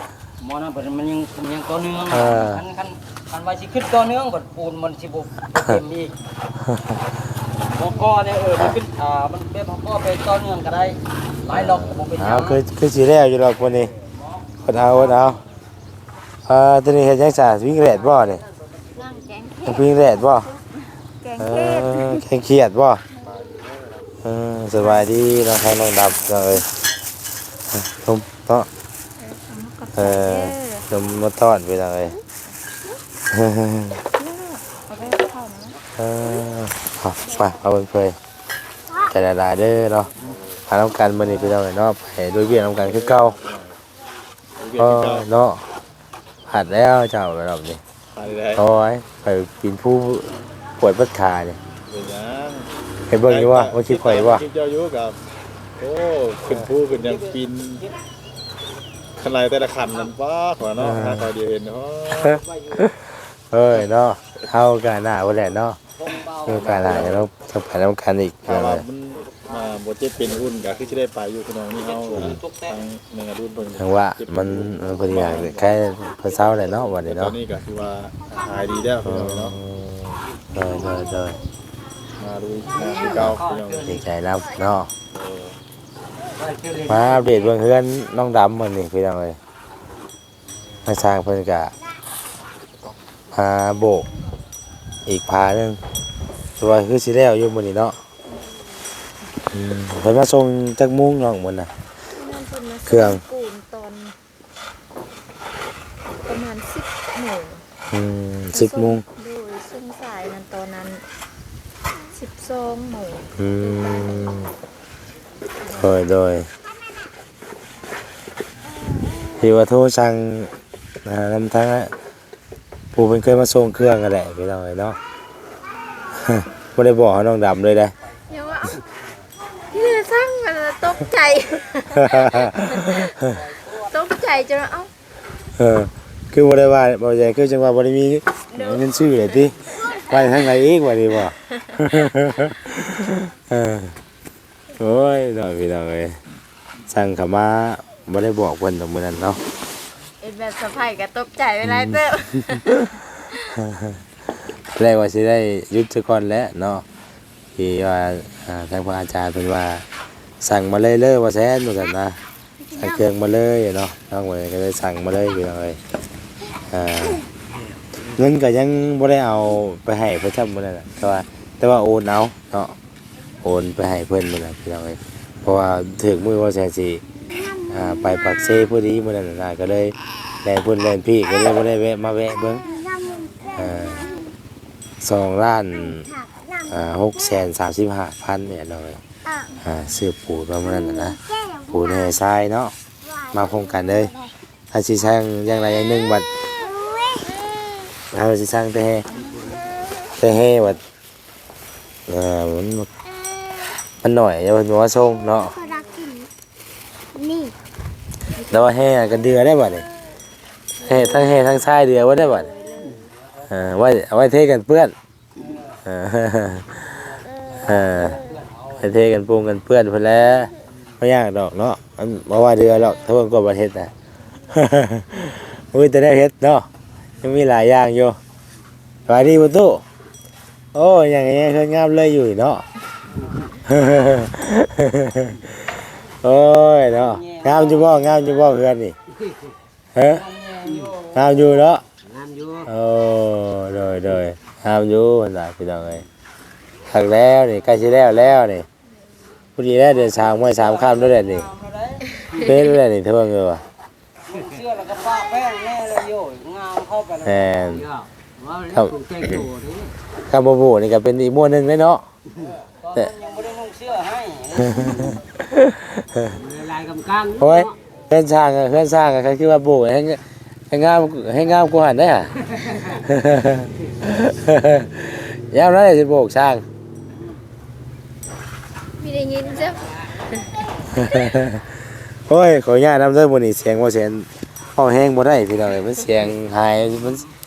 หมอนั่นเพิ่นมันยังมันยังต่อเนื่องเออ คันคันคันว่าสิขึ้นต่อเนื่องบัดปูนมันสิบ่เต็มอีกบ่ก่อเนี่ยเออมันขึ้นอ่ามันแบบบ่ก่อไปต่อเนื่องก็ได้หลายรอบก็บ่เป็นหยัเอางคือคือสิแล้วอยู่ดอกวันนี้คนเอาคนเอาเอ่อตัวนี้เฮ็ดจังซ่าวิ่งแรดบ่นี่นั่งแกงเห็ดวิ่งแรดบ่แกงเอเห็ดอแข็งเครียดบ่เออสบายดีน้องทางน้องดำจังเอ้ยชมเนาะเออชมมาต้อนไปจังเอ้ยเอาไปเข้านะเออเอามาเอาเพิ่นเผยใจละลายเด้อเนาะหาน้ำกันมื้อนี้ไปจังเอ้ยเนาะไปด้วยเวียนน้ำกันคือเก่าเวียนก็ที่เก้าเนาะหัดแล้วเจ้าระดับนี้ไปเลยโอ้ยไปปีนผู้ปวดปัดขาเนี่ยเป็นยังไปเบิ่งอยู่ว่าว่าคิดข่อยว่าคลิปเจ้าอยู่กับโอ้ขึ้นผู้ขึ้นยังปีน ขันไรแต่ละขันนั่นป้าขวาเนาะถ้าคอยเดียวเห็นเนาะเอ้ยเนาะเฮากันหน้าบ่แหละเนาะคงเบาเฮากันหน้าจะต้องต้องไปนํกันอีกถ้าเนาะว่ามันมาบทเจ็บเป็นรุ่นก็คือจะได้ไปอยู่พี่น้องนี่เฮาทางหนึ่งรุ่นเพิ่นถึงว่ามันมันพอดีอย่างแค่เพิ่นเช้าแหละเนาะวันนี้ตอเนาะนนี้ก็คือว่าหายดีแล้วพี่น้องเนาะเออเออเออมาดูงานที่เก่าพี่น้องดีใจนํเนาะเออ มาอัปเดตเบิ่งเฮือนน้องดำมื้อนี้พี่น้องเอ้ยทางสร้างเพิ่นก็พาโบก อีกพาหนึงตัวคือสิแล้วอยู่มื้อนี้เนาะอืมเพิ่นมาส่งจักมุ้งน้องมื้อน่ะนั่นเป็นมาเครื่องปูนตอนประมาณสิบโมงอืมสิบโมงโดยช่วงสายนั้นตอนนั้นสิบสองโมงอืม โดยโดยที่ว่าโทรสั่งนะฮะนำทั้งผู้เป็นเคยมาส่งเครื่องกันแหละพี่น้องเอ้ยเนาะไม่ได้บอกให้น้องดำเลยได้เดี๋ยวว่าที่จะสร้างมันตกใจตกใจจนว่าเอ้าเออคือบ่ได้ว่าบ่ใหญ่คือจังว่าบ่ได้มีเงินซื้อเลยติไปทางไหนอีกว่าดีบ่เออ โอ้ยน้อยพี่น้องเอ้ยสั่งเขามาบ่ได้บอกเพิ่นตรงมื้อนั้นเนาะเอ็นแบบสะพายก็ตกใจเวลาเต้อแรกว่าสิได้หยุดซะก่อนแหล้วเนาะที่ว่าอ่าทางพระอาจารย์เพิ่นว่า สั่งมาเลยเลยว่าแซนว่าซั่นนะสั่งเครื่องมาเลยเนาะน้องว่าก็เลยสั่งมาเลยพี่น้องเอ้ยอ่าเงินก็ยังบ่ได้เอาไปให้เพิ่นซ้ํมื้อนั้นน่ะแต่ว่าแต่ว่าโอนเอาเนาะ โอนไปให้เพิ่นมือนั้นพี่น้องเอ้ยเพราะว่าถึงมื้อว่าแซนสิอ่าไปปักเซ่พอดีมื้อนั้นนะก็เลยแล่นเพิ่อนแล่นพี่ก็เลยบ่ได้แวะมาแวะเบิ่งอ่าสองล้านอ่าหกแสนสามสิบห้าพันเนี่ยเนาะอ่าซื้อปูนมามื่อนั้นนะนะปูนให้ทรายเนาะมาพร้อมกันเลยถ้าสิสร้างอย่างไรอย่างหนึ่งบัดถ้าสิสร้างแต่แต่ให้บัดเออมัน มันหน่อยอย่าเป็นว่าส่งเนาะนี่แล้วว่าให้กันเดือได้บัดนี่ให้ทั้งให้ทั้งทรายเดือไว้ได้บัดเอ่าไว้เอาไว้เทกันเปื้อนเออเออไปเทกันปรุงกันเพื่อนเพื่อนแหล้วไม่ยากดอกเนาะมันบ่ว่าเดือหรอกถ้าเพิ่นก็ประเทศน่ะอุ้ยแต่ได้เฮ็ดเนาะยังมีหลายอย่างอยู่สวัสดีประตูโอ้ยอย่างเงี้ยเคยงามเลยอยู่เนาะ โอ้ยเนาะงามอยู่บ่งามอยู่บ่เพื่อนนี่เฮ้งามอยู่เนาะน้ำอยู่โอ้โดยโดยงามอยู่หลายพี่น้องเอ้ยถักแล้วนี่ใกล้สิแล้วแล้วนี่พอดีแล้วเดือนสามเมื่อสามข้ามด้วยแหละนี่เป็นด้วยแหละนี่เท่าไหร่วะเสื้อแล้วก็ปากแป้งแน่เลยโยงามเข้าไปแล้วแม่นว่าครับถูกแต่งตัวนี่คาร์บบูนี่ก็เป็นอีกม้วนหนึ่งเลยเนาะแต่ ลายกำกังโอ้ยเพื่อนสร้างอะเพื่อนสร้างอะเขาคิดว่าโบกให้ให้งามให้งามกูหันได้อะ ยามนั้นเลยจะโบกสร้าง มีได้ยินจ้ะโอ้ยขออนุญาตนำเด้อมื้อนี้เสียงบ่เสียงห้องแห้งบ่ได้พี่น้องเอ้ยมันเสียงหายมัน